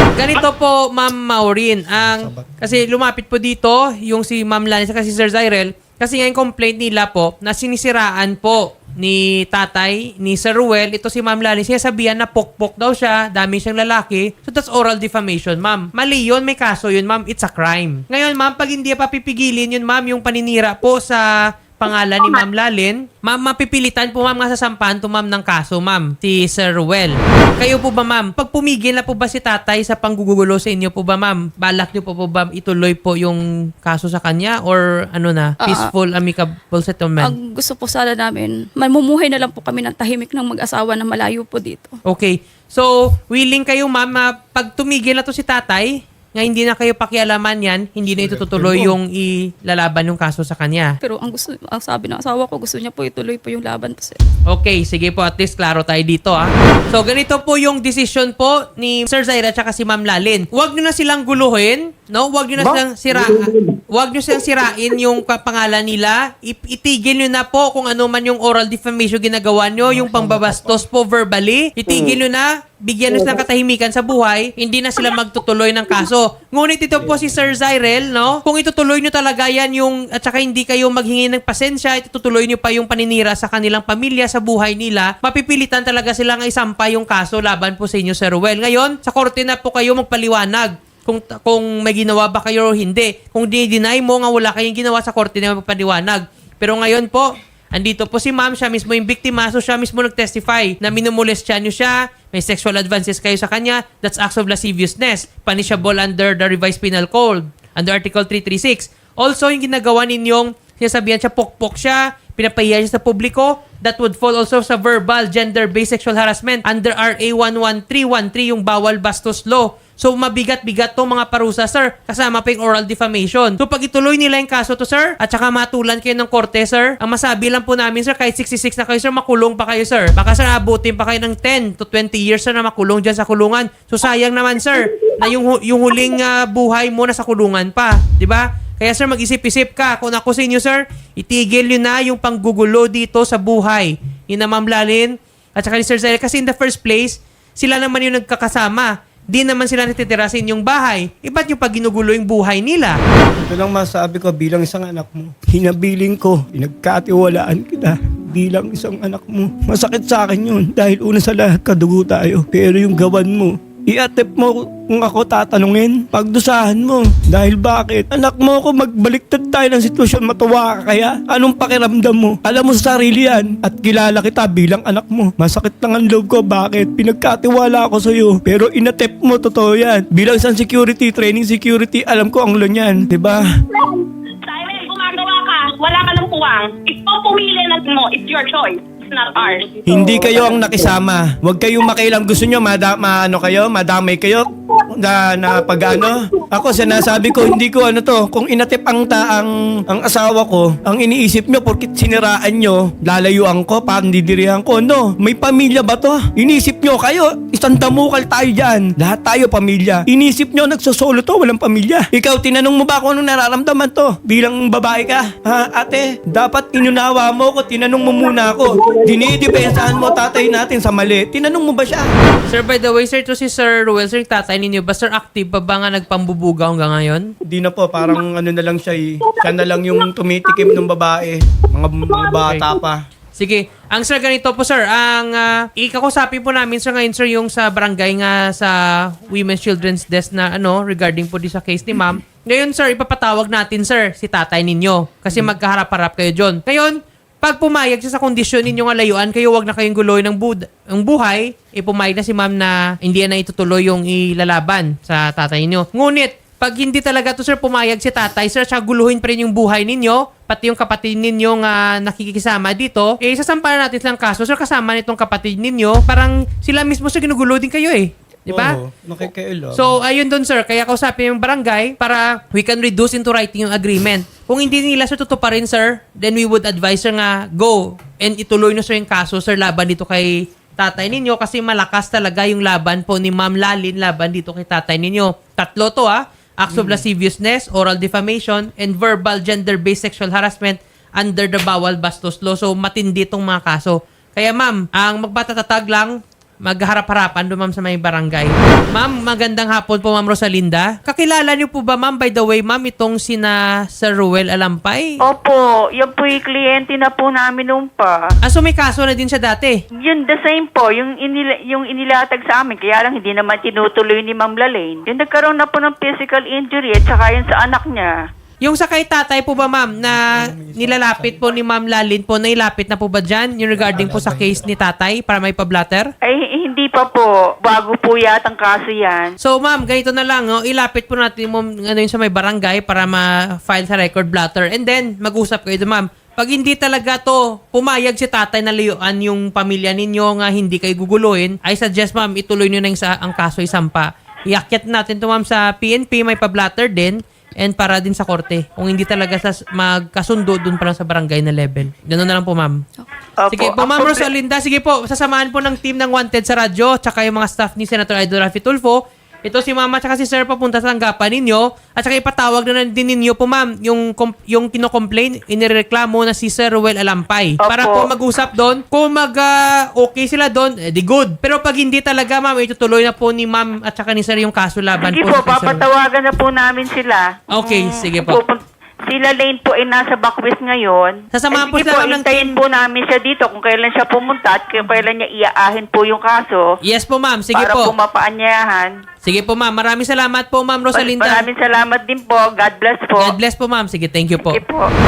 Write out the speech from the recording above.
Ganito po, Ma'am Maureen. Ang, kasi lumapit po dito yung si Ma'am Lanis at si Sir Zyrel. Kasi nga yung complaint nila po na sinisiraan po ni tatay, ni Sir Ruel, ito si Ma'am Lanis, sinasabihan na pokpok daw siya, dami siyang lalaki. So that's oral defamation, ma'am. Mali yun, may kaso yun, ma'am. It's a crime. Ngayon, ma'am, pag hindi pa pipigilin yun, ma'am, yung paninira po sa pangalan ni Ma'am Lalin, ma'am, mapipilitan po ma'am nga sasampahan to ma'am ng kaso, ma'am, si Sir Ruel. Kayo po ba ma'am, pag pumigil na po ba si tatay sa panggugulo sa inyo po ba ma'am, balak niyo po po ba ituloy po yung kaso sa kanya or ano na, Ah, peaceful, amicable settlement? Ang gusto po sana namin, mamumuhay na lang po kami ng tahimik ng mag-asawa na malayo po dito. Okay. So, willing kayo ma'am, ah, pag tumigil na to si tatay, nga hindi na kayo pakialaman yan, hindi na itutuloy yung ilalaban yung kaso sa kanya. Pero ang gusto, ang sabi ng asawa ko, gusto niya po ituloy po yung laban po sir. Okay, sige po. At least klaro tayo dito ah. So, ganito po yung decision po ni Sir Zaira at si Ma'am Lalin. Huwag nyo na silang guluhin, no? Huwag nyo na silang sira Huwag nyo silang sirain yung kapangalan nila. I- itigil nyo na po kung ano man yung oral defamation ginagawa nyo, yung pangbabastos po verbally. Itigil nyo na. Bigyan nyo silang katahimikan sa buhay. Hindi na sila magtutuloy ng kaso. Ngunit ito po si Sir Zyrel, no? Kung itutuloy nyo talaga yan yung, at saka hindi kayo maghingi ng pasensya, itutuloy nyo pa yung paninira sa kanilang pamilya, sa buhay nila, mapipilitan talaga sila nga isampa yung kaso laban po sa inyo, Sir Ruel. Ngayon, sa korte na po kayo magpaliwanag kung kung may ginawa ba kayo o hindi. Kung di-deny mo nga wala kayong ginawa sa korte na magpaliwanag. Pero ngayon po, andito po si ma'am, siya mismo yung biktima, so siya mismo nag-testify na minumolestyan nyo siya, may sexual advances kayo sa kanya, that's acts of lasciviousness, punishable under the revised penal code, under Article 336. Also, yung ginagawa ninyong sinasabihan siya, pokpok siya, pinapahiya siya sa publiko, that would fall also sa verbal, gender-based sexual harassment under RA 11313, yung bawal bastos law. So, mabigat-bigat to mga parusa, sir. Kasama pa yung oral defamation. So, pag ituloy nila yung kaso to, sir, at saka matulan kayo ng korte, sir, ang masabi lang po namin, sir, kahit 66 na kayo, sir, makulong pa kayo, sir. Baka, sir, abutin pa kayo ng 10 to 20 years, sir, na makulong dyan sa kulungan. So, sayang naman, sir, na yung, yung huling ah, buhay mo na sa kulungan pa. 'Di ba? Kaya sir, mag-isip-isip ka. Kung ako sa inyo, sir, itigil nyo na yung panggugulo dito sa buhay. Yun na Ma'am Lalin at saka ni Sir Zyle. Kasi in the first place, sila naman yung nagkakasama. Di naman sila natitira sa inyong bahay. Yung pag ginugulo yung buhay nila? Ito lang masabi ko bilang isang anak mo. Hinabiling ko, pinagkatiwalaan kita bilang isang anak mo. Masakit sa akin yun dahil una sa lahat kadugo tayo. Pero yung gawan mo, i-attempt mo kung ako tatanungin, pagdusahan mo. Dahil bakit? Anak mo ako, magbaliktad tayo ng sitwasyon, matuwa ka kaya? Anong pakiramdam mo? Alam mo sa sarili yan at kilala kita bilang anak mo. Masakit lang ang loob ko, bakit? Pinagkatiwala ako sa'yo, pero inattempt mo, totoo yan. Bilang isang security, training security, alam ko ang lon yan, di ba? Simon, gumagawa ka. Wala ka ng puwang. Ikaw pumili na mo. It's your choice. Not ours. Hindi kayo ang nakisama. Huwag kayong makialam. Gusto nyo mada, ma, ano kayo, madamay kayo. na, na pag ano. Ako sinasabi ko, hindi ko ano to, kung inatip ang taang ang asawa ko, ang iniisip nyo, porkit siniraan nyo, lalayuan ko, pandidirihan ko. No, may pamilya ba to? Inisip nyo kayo, isang damukal tayo dyan. Lahat tayo pamilya. Inisip nyo, nagsosolo to, walang pamilya. Ikaw, tinanong mo ba kung anong nararamdaman to? Bilang babae ka? Ha, ate, dapat inunawa mo ko, tinanong mo muna ako. Dinidepensahan mo tatay natin sa mali. Tinanong mo ba siya? Sir, by the way, sir, to si Sir Ruel, sir, tatay ninyo, ba sir, active pa ba nga nagpambubuga hanggang ngayon? Di na po, parang ano na lang siya eh. Siya na lang yung tumitikim ng babae. Mga, mga bata pa. Sige. Ang sir, ganito po sir, ang uh, ikakusapin po namin sir ngayon sir yung sa barangay nga sa Women's Children's Desk na ano regarding po di sa case ni ma'am. Ngayon sir, ipapatawag natin sir si tatay ninyo kasi magkaharap-harap kayo John. Ngayon, pag pumayag siya sa kondisyon ninyong layuan, kayo wag na kayong guloy ng, bud- ng buhay, ipumayag na si ma'am na hindi na itutuloy yung ilalaban sa tatay ninyo. Ngunit, pag hindi talaga to sir pumayag si tatay, sir, tsaka guluhin pa rin yung buhay ninyo, pati yung kapatid ninyo nga nakikisama dito, eh, sasampahan natin silang kaso. Sir, kasama nitong kapatid ninyo, parang sila mismo sir ginugulo din kayo eh. Di ba? Oo, nakikialam. So, ayun doon sir. Kaya kausapin yung barangay para we can reduce into writing yung agreement. Kung hindi nila sir tutuparin sir, then we would advise sir nga go and ituloy na sir yung kaso sir laban dito kay tatay ninyo kasi malakas talaga yung laban po ni Ma'am Lalin laban dito kay tatay ninyo. Tatlo to ah. Acts of lasciviousness, oral defamation, and verbal gender-based sexual harassment under the bawal bastos law. So, matindi tong mga kaso. Kaya ma'am, ang magpatatatag lang, magharap-harapan doon ma'am sa may barangay. Ma'am, magandang hapon po ma'am Rosalinda. Kakilala niyo po ba ma'am, by the way ma'am, itong sina Sir Ruel Alampay? Opo, yan po yung kliyente na po namin noon pa. Ah, so may kaso na din siya dati? Yun, the same po, yung, inila, yung inilatag sa amin, kaya lang hindi naman tinutuloy ni Ma'am Lalaine. Yung nagkaroon na po ng physical injury at saka yun sa anak niya. Yung sa kay tatay po ba ma'am, na nilalapit po ni ma'am Lalin po, nailapit na po ba dyan? Yung regarding po sa case ni tatay para may pablatter? Ay, hindi pa po. Bago po yatang kaso yan. So ma'am, ganito na lang, no? ilapit po natin mo ano yun sa may barangay para ma-file sa record blatter. And then, mag-usap kayo doon, ma'am. Pag hindi talaga to pumayag si tatay na layuan yung pamilya ninyo nga hindi kayo guguluhin, I suggest ma'am, ituloy nyo na yung sa, ang kaso isampa. Iakyat natin to ma'am sa PNP, may pa-blatter din and para din sa korte. Kung hindi talaga sa magkasundo doon pa lang sa barangay na level. Ganun na lang po, ma'am. Opo. Sige po, Ma'am Rosalinda. Sige po, sasamahan po ng team ng Wanted sa radyo tsaka yung mga staff ni Senator Idol Rafi Tulfo. Ito si Mama tsaka si Sir papunta sa tanggapan ninyo. At saka ipatawag na din ninyo po, Ma'am, yung, yung kinocomplain, inireklamo na si Sir Ruel Alampay. Opo. Para po mag-usap doon. Kung mag ah, okay sila doon, eh, di good. Pero pag hindi talaga, Ma'am, itutuloy na po ni Ma'am at saka ni Sir yung kaso laban Sige po. po, Sir Ruel. papatawagan na po namin sila. Okay, Mm, sige po. pupun- Sila Lane po ay nasa backwest ngayon. Sasamahan po sige sila ng hintayin team. po namin siya dito kung kailan siya pumunta at kung kailan niya iaahin po yung kaso. Yes po, Ma'am. Sige para po. po mapaanyahan. Sige po, Ma'am. Maraming salamat po, Ma'am Rosalinda. Maraming salamat din po. God bless po. God bless po, Ma'am. Sige, thank you po. Sige po.